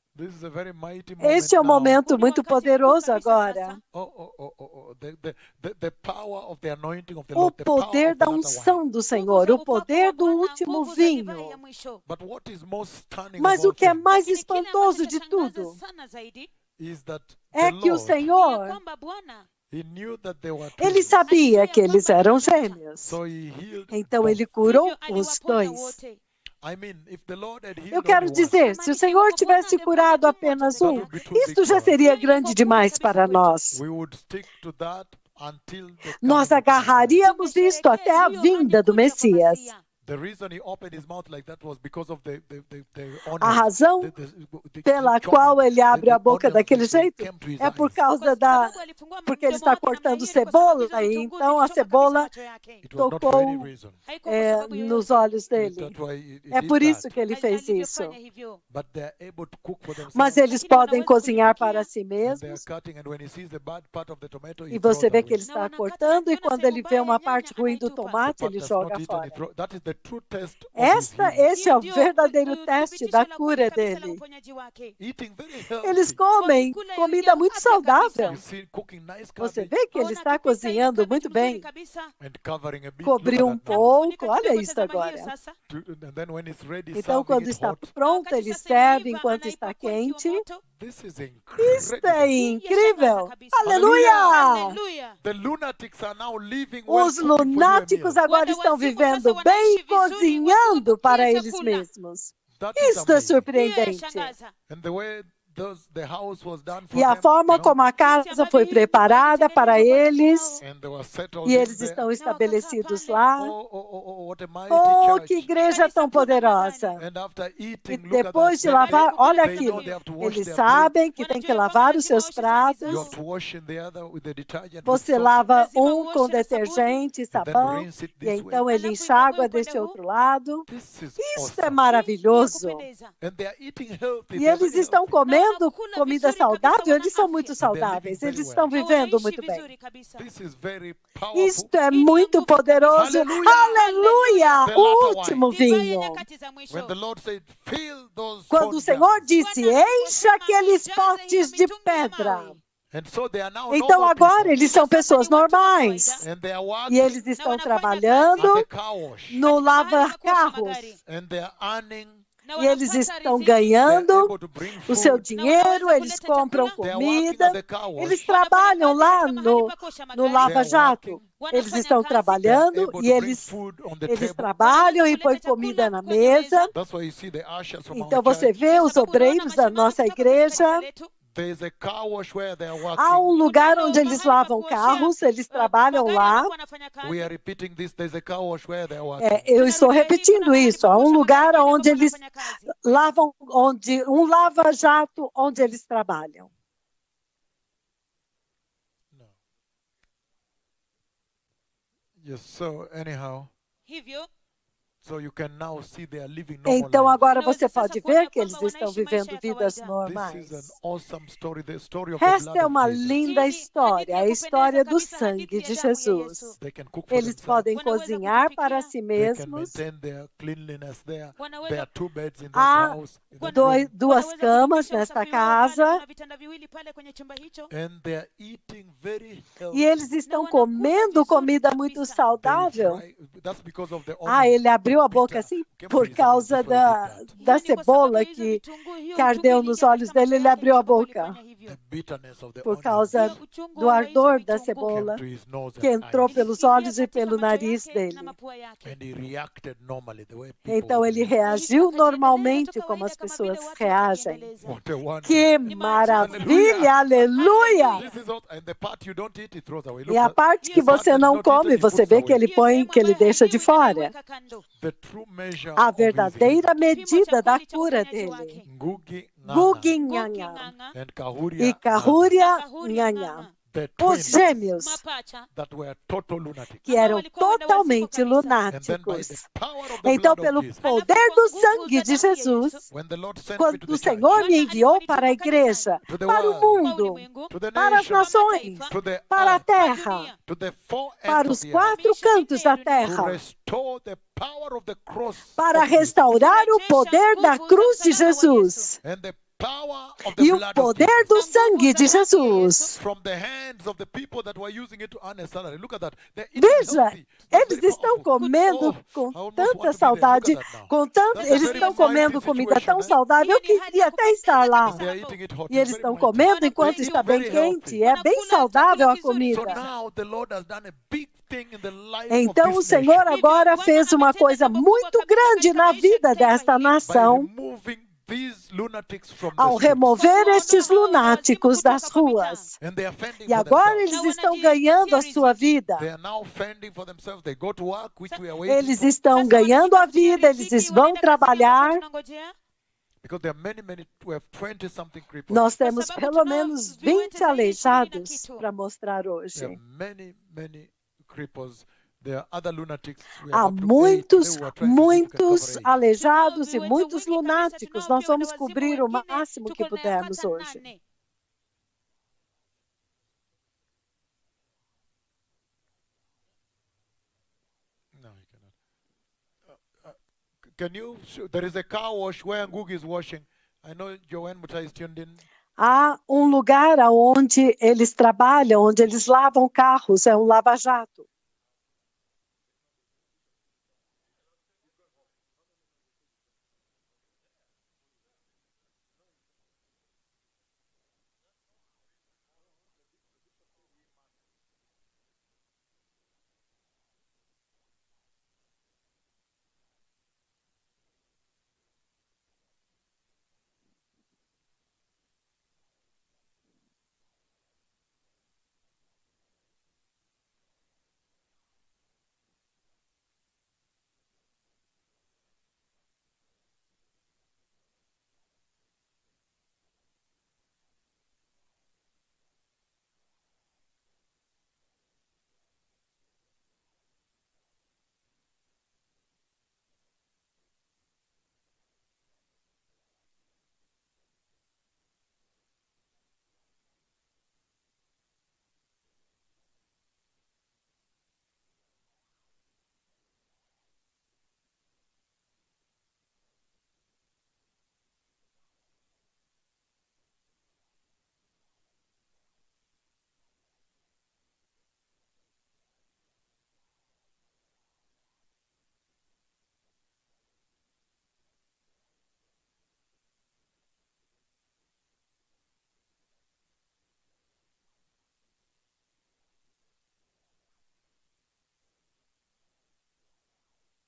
This is a very mighty moment Este é um momento muito poderoso agora. The, the, the, the power of the anointing of the O Lord, the power poder of da the latter wine. unção do Senhor, o poder do último vinho. But what is most stunning Mas of all o que é mais espantoso de tudo is that é que o Senhor He knew that they were Ele sabia que eles eram gêmeos. So he healed Então ele curou os dois. Eu quero dizer, se o Senhor tivesse curado apenas um, isto já seria grande demais para nós. Nós agarraríamos isto até a vinda do Messias. The reason he opened his mouth like that was because of the, the, the, the A razão the- the- the- pela the qual ele abre a boca daquele jeito é por causa da. porque ele está cortando cebola e então a cebola tocou, é, nos olhos dele. É por isso que ele fez isso. Mas eles podem cozinhar para si mesmos. E você vê que ele está cortando e quando ele vê uma parte ruim do tomate, ele joga fora. Esta, esse é o verdadeiro teste da cura dele. Eles comem comida muito saudável. Você vê que ele está cozinhando muito bem. Cobriu um pouco, olha isso agora. Então, quando está hot. pronta, ele serve enquanto está quente. This is Isto é incredible. incrível! Aleluia! Aleluia! The lunatics are now living well Os lunáticos agora estão vivendo bem cozinhando para eles mesmos. Isto é surpreendente. E a forma como a casa foi preparada para eles, were settled e eles estão estabelecidos lá. Oh, oh, oh, oh, que igreja tão poderosa! E depois de lavar, They- olha aquilo. wash Eles sabem que tem que lavar os seus pratos. Você lava um com detergente e sabão, e então ele enxágua deste outro lado. This is Isto é maravilhoso. And they are eating healthy. E eles estão healthy. Comendo comida saudável, eles são muito saudáveis, eles estão vivendo muito bem. Isto é muito poderoso. Aleluia. O último vinho. Quando o Senhor jars." disse: Encha aqueles potes de pedra. Então agora eles são pessoas normais. E eles estão at trabalhando no lavar carros. E eles estão ganhando to bring o seu dinheiro, eles compram comida, eles trabalham lá no, no Lava Jato. Eles estão trabalhando to e eles, eles trabalham e põem comida na mesa. Então você vê os obreiros da nossa igreja. There is a car wash where they are working. Há um lugar onde eles lavam carros, eles trabalham lá. We are repeating this. There's a car wash where they are working. É, eu estou repetindo isso. Há um lugar onde eles lavam, onde um lava-jato onde eles trabalham. Yes. So anyhow, Hivyo Então agora você pode ver que eles estão vivendo vidas normais. Esta é uma linda história, a história do sangue de Jesus. Eles podem cozinhar para si mesmos. Há house. in that Wana- Doi- room. duas camas nesta casa e eles estão comendo comida muito saudável. fry- That's because of the Ah, ele abriu a boca assim por causa da, da cebola que que ardeu nos olhos dele, ele abriu a boca. Alifanya hivyo. The bitterness of the por causa do hizo ardor da cebola que entrou pelos olhos e pelo nariz dele. Então ele reagiu normalmente como as pessoas reagem. Que maravilha! Aleluia! E a parte que você não come, você vê que ele põe, que ele deixa de fora. A verdadeira medida da cura dele. Ngugi Nganga Guguinhanha and Kahuria Os gêmeos que eram totalmente by the lunáticos. Então, pelo Jesus, poder do sangue de Jesus, me to quando o Senhor me enviou para a igreja, para o mundo, para as nações, para a terra, para os quatro cantos da terra, para Jesus. restaurar o poder da cruz de Jesus E o poder do sangue de Jesus. Veja, eles estão comendo Oh, com tanta saudade, com tanto, eles estão comendo comida tão eh? saudável. Eu queria até estar lá. E eles estão comendo enquanto está bem quente. É bem saudável a comida. Então o Senhor agora fez uma coisa muito grande na vida desta nação ao remover estes lunáticos das ruas. E agora eles estão ganhando a sua vida. Eles estão ganhando a vida, eles vão trabalhar. Because there are many, many, we have 20 something cripples. Nós temos pelo menos viwete 20 zaidi ya ishirini na aleijados para mostrar hoje. Há eight. muitos, muitos aleijados e muitos lunáticos. Nós vamos cobrir o wengine, máximo que na pudermos hoje. nane. No, you cannot. Uh, uh, can you? Show, there is a car wash where Ngugi is washing. I know Joanne Mutai is tuned in. Há um lugar onde eles trabalham, onde eles lavam carros, é um lava-jato.